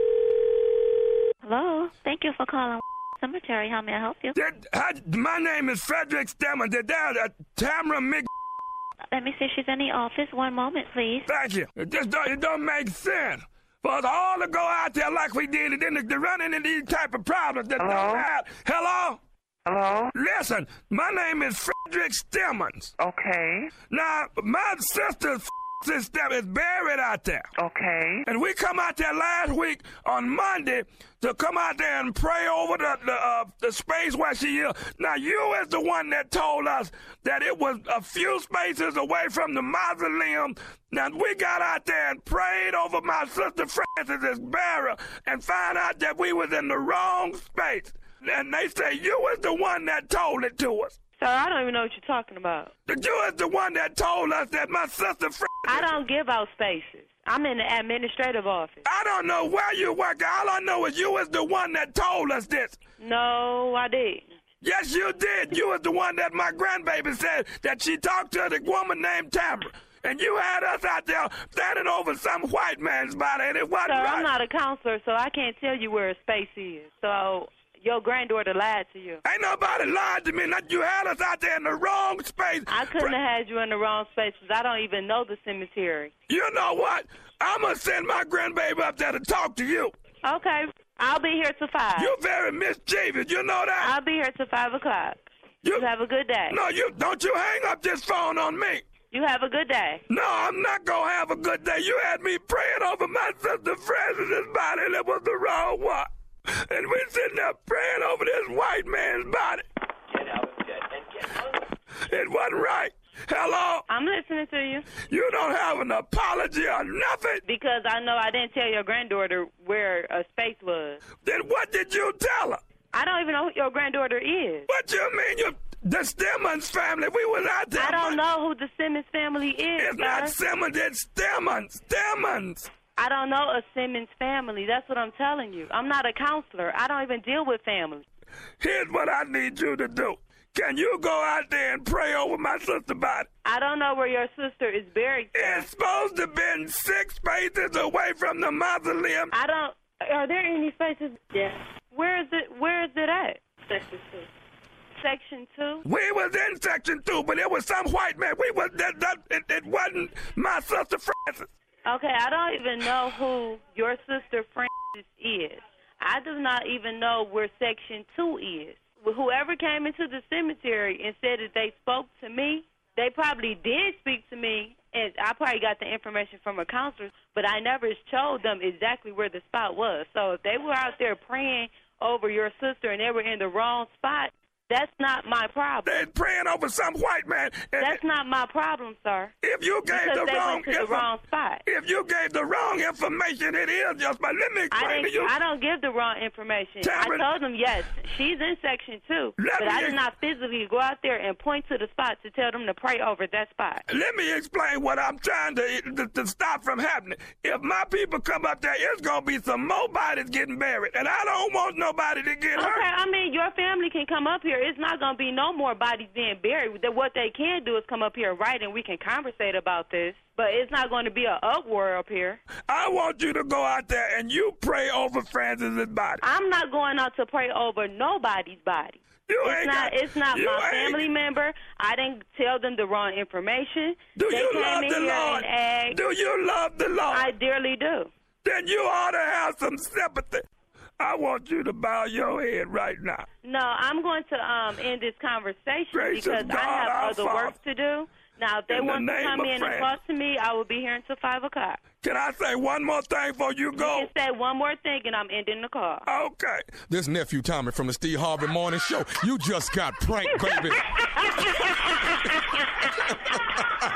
Hello. Thank you for calling Cemetery. How may I help you? Did, how, my name is Frederick Stemmer. Did that uh, Tamara Mc? Let me see if she's in the office. One moment, please. Thank you. It just don't, it don't make sense for us all to go out there like we did, and then to, to run into these type of problems that Hello? don't have. Hello. Hello? Listen, my name is Frederick Stemmons. Okay. Now, my sister Stem is buried out there. Okay. And we come out there last week on Monday to come out there and pray over the the, uh, the space where she is. Now you is the one that told us that it was a few spaces away from the mausoleum. Now we got out there and prayed over my sister Francis's burial and found out that we was in the wrong space. And they say you was the one that told it to us. Sir, I don't even know what you're talking about. That You is the one that told us that my sister. Fran- I don't give out spaces. I'm in the administrative office. I don't know where you work. All I know is you was the one that told us this. No, I didn't. Yes, you did. You was the one that my grandbaby said that she talked to the woman named Tamara. And you had us out there standing over some white man's body, and it wasn't Sir, right. I'm not a counselor, so I can't tell you where a space is. So your granddaughter lied to you. Ain't nobody lied to me. Not you had us out there in the wrong space. I couldn't have had you in the wrong space 'cause I don't even know the cemetery. You know what? I'm going to send my grandbaby up there to talk to you. Okay, I'll be here till 5. You're very mischievous. You know that? I'll be here till 5 o'clock. You- You have a good day. No, you don't you hang up this phone on me. You have a good day. No, I'm not gonna have a good day. You had me praying over my sister Francis's body, and it was the wrong one. And we sitting there praying over this white man's body. It wasn't right. Hello, I'm listening to you you don't have an apology or nothing. because I know I didn't tell your granddaughter where a space was. Then what did you tell her? I don't even know who your granddaughter is. What you mean? You, the Stemmons family. We was out there. I don't but know who the Simmons family is. It's sir. not Simmons. It's Stemmons. Stemmons. I don't know a Simmons family. That's what I'm telling you. I'm not a counselor. I don't even deal with families. Here's what I need you to do. Can you go out there and pray over my sister's body? I don't know where your sister is buried. sir. It's supposed to been six spaces away from the mausoleum. I don't. Are there any spaces? Yes. Where is it? Where is it at? Section two. Section two. We was in section two, but it was some white man. We was that, that it, it wasn't my sister Francis. Okay, I don't even know who your sister Francis is. I do not even know where Section 2 is. Whoever came into the cemetery and said that they spoke to me, they probably did speak to me, and I probably got the information from a counselor, but I never told them exactly where the spot was. So if they were out there praying over your sister and they were in the wrong spot, that's not my problem. They praying over some white man. And That's not my problem, sir. if you gave Because the they wrong, went to the info- wrong spot. if you gave the wrong information, it is just. But let me I explain to didn't. you. I don't give the wrong information. Tamara- I told them yes, she's in section two, Let but I me- did not physically go out there and point to the spot to tell them to pray over that spot. Let me explain what I'm trying to, to, to stop from happening. If my people come up there, it's gonna be some more bodies getting buried, and I don't want nobody to get Okay, hurt. I mean your family can come up here. It's not gonna be no more bodies being buried. That What they can do is come up here, right, and we can conversate about this. But it's not going to be an uproar up here. I want you to go out there and you pray over Francis's body. I'm not going out to pray over nobody's body. You It's ain't not. got- It's not you my ain't- family member. I didn't tell them the wrong information. Do they you came love in the here Lord? and asked. Do you love the Lord? I dearly do. Then you ought to have some sympathy. I want you to bow your head right now. No, I'm going to um, end this conversation Gracious because God, I have our other Father. work to do. Now, if they In the want to name come of in Christ. and talk to me, I will be here until 5 o'clock. Can I say one more thing before you go? Just say one more thing, and I'm ending the call. Okay. This nephew Tommy from the Steve Harvey Morning Show. You just got pranked, baby.